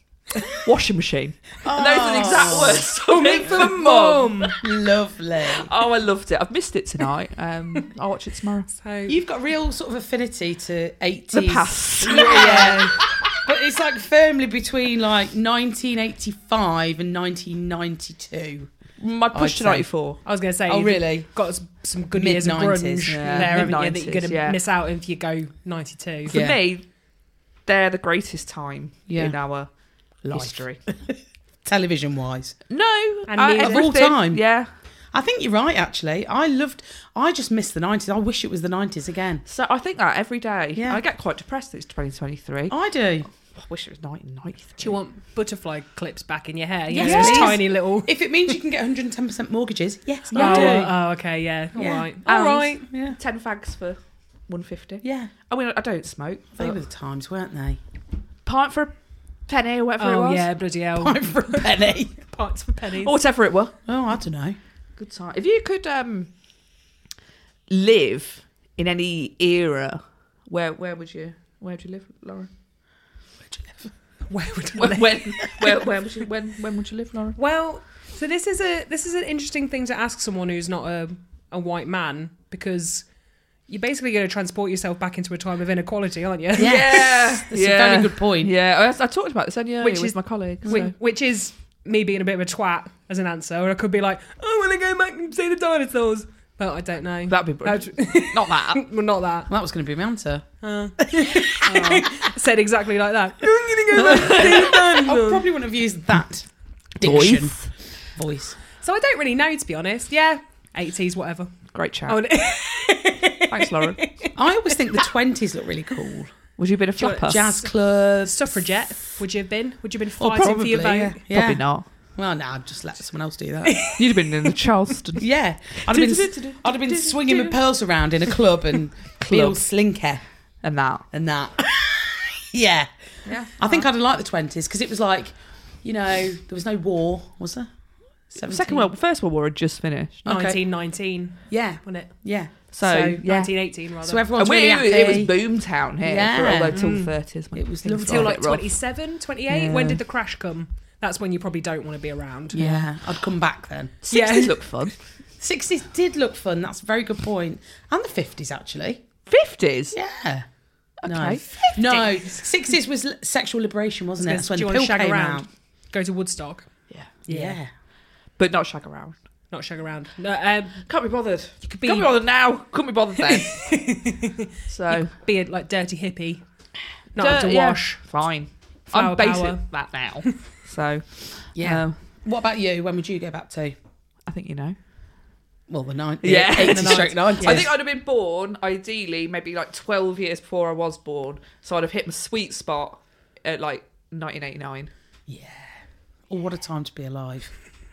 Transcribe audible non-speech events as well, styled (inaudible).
Washing machine. And those are the exact words. Oh. (laughs) Something for mum. lovely. Oh, I loved it. I've missed it tonight. Um, I'll watch it tomorrow. So You've got real sort of affinity to 80s. The past. yeah. But it's like firmly between like 1985 and 1992. My push I'd to say. 94. (laughs) I was going to say, Oh, you've really? Got s- some good years of Mid-nineties, grunge yeah. there, haven't you, that you're Mid-nineties, going to yeah. miss out if you go 92. For Yeah. me, they're the greatest time Yeah. in our Life. history. Television wise. No, And I- music. Of all everything, time. Yeah, I think you're right. Actually, I loved. I just missed the nineties. I wish it was the nineties again. So I think that every day. Yeah. Oh. I get quite depressed that it's 2023. I do. I wish it was 1993. Do you want butterfly clips back in your hair? Yes, Yes, yeah, those please. tiny little. If it means you can get 110 percent mortgages, yes, Oh, I do. oh, okay, yeah. All right, Yeah. all And- right. yeah, 10 fags for 150. yeah. I mean, I don't smoke. They but were the times, weren't they? Pint for a penny or whatever it Oh was. yeah, bloody (laughs) (laughs) hell! Five for a penny. Parts for pennies. Or whatever it was. Oh, I don't know. Good time. If you could um, live in any era, where where would you where would you live, Lauren? Where would I When live? when, where, where would you when when would you live, Lauren? Well, so this is a this is an interesting thing to ask someone who's not a a white man because you're basically going to transport yourself back into a time of inequality, aren't you? Yeah, That's a very good point. Yeah, I, I talked about this earlier Which with is- my colleague. Whi- so. Which, is me being a bit of a twat as an answer, or I could be like, "Oh, I want to go back and see the dinosaurs, but I don't know. That'd be brilliant. That'd- Not that. (laughs) well, not that. Well, that was going to be my answer. Uh, oh, said exactly like that. I'm (laughs) going to go back and see the I dinosaurs. probably wouldn't have used that diction. Voice. Voice. So I don't really know, to be honest. Yeah, 80s, whatever. Great chat. I would- (laughs) Oh, Thanks, Lauren. I always think the 20s look really cool. Would you have been a Do you want flapper? Jazz clubs. suffragette would you have been would you have been Or fighting for Oh, probably, your vote yeah. yeah. Oh, Probably not. Well, no, I'd just let someone else (laughs) do that. You'd have been in the Charleston. yeah. I'd have been, I'd have been swinging my pearls around in a (laughs) club and be all Club. slinker and that. and that. (laughs) yeah. Yeah. I think I'd have liked the 20s because it was like, you know, there was no war, was there? 17. Second World, First World War had just Oh, finished. Okay. 1919 Yeah, wasn't it yeah. So, yeah. 1918 rather So And everyone's we, really happy. it was boomtown here for all Yeah. the till 30s. when It was things lovely. got until a like bit rough. 27 28 when did the crash come that's when you probably don't want to be around yeah, I'd come back then. 60s Yeah. look fun. 60s did look fun. That's a very good point. And the 50s, actually. 50s? Yeah. Okay. No. No. 60s was l- sexual liberation, wasn't it? Because That's when do the you want pill to shag came around out. go to Woodstock Yeah. Yeah. But not shag around. not shag around no, um, Can't be bothered. you could Can't be be bothered now. Couldn't be bothered then. so, be a like dirty hippie not Dirt, have to yeah. wash fine. Flower I'm basic power. that now. So, Yeah. um, What about you? When would you go back to? I think you know. Well, the 90s. Yeah. Yeah. 80s (laughs) The stroke 90s. 90s. I think I'd have been born, ideally, maybe like 12 years before I was born. So I'd have hit my sweet spot at like 1989. yeah. Oh, what a time to be alive.